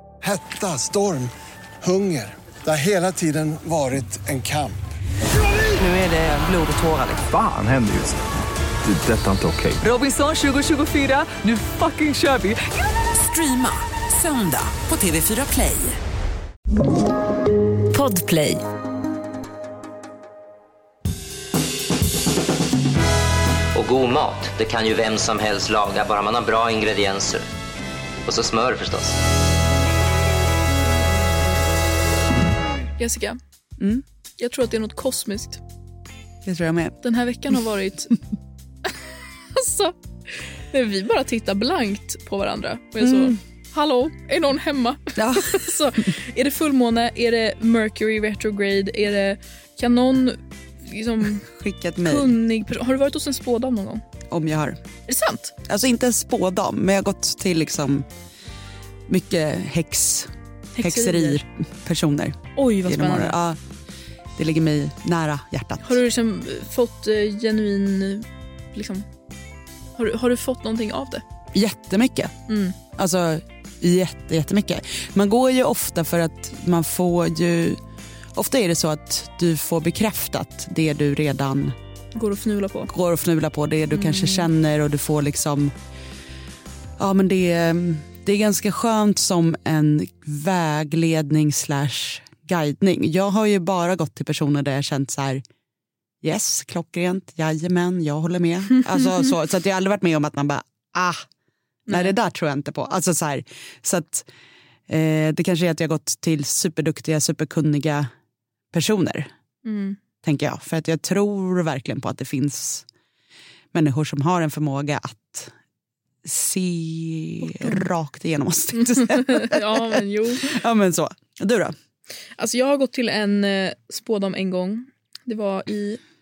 Hetta, storm, hunger. Det har hela tiden varit en kamp. Nu är det blod och tårar. Fan händer just nu. Det. är Detta är inte okej. Robinson 2024, nu fucking kör vi! Streama söndag på TV4 Play. Podplay. Och god mat, det kan ju vem som helst laga, bara man har bra ingredienser. Och så smör förstås. Jessica, Mm. jag tror att det är något kosmiskt. Det tror jag med. Den här veckan har varit... alltså, när vi bara tittar blankt på varandra. Och jag så, hallå, är någon hemma? Mm. Ja. så, är det fullmåne? Är det Mercury retrograde? Är det, kan någon liksom, Skicka ett mejl kunnig person... Har du varit hos en spådam någon gång? om jag har. Är det sant? Alltså inte en spådam, men jag har gått till liksom mycket häx, Häxerier. häxeripersoner. Oj, vad genom åren. spännande. Ja, det ligger mig nära hjärtat. Har du liksom fått eh, genuin... Liksom, har, du- har du fått någonting av det? Jättemycket. Mm. Alltså jätte, jättemycket. Man går ju ofta för att man får ju... Ofta är det så att du får bekräftat det du redan Går att fnula på? går och fnular på, det du kanske känner och du får liksom... Ja men det, är- det är ganska skönt som en vägledning slash guidning. Jag har ju bara gått till personer där jag känt så här yes, klockrent, jajamän, jag håller med. Alltså, så så att jag har aldrig varit med om att man bara ah, nej det där tror jag inte på. Alltså så här, så att eh, det kanske är att jag har gått till superduktiga, superkunniga personer Mm. tänker jag. För att jag tror verkligen på att det finns människor som har en förmåga att se rakt igenom oss. tänkte jag säga. ja, men jo. ja, men så. Du då? Alltså jag har gått till en eh, spådam en gång. Det var i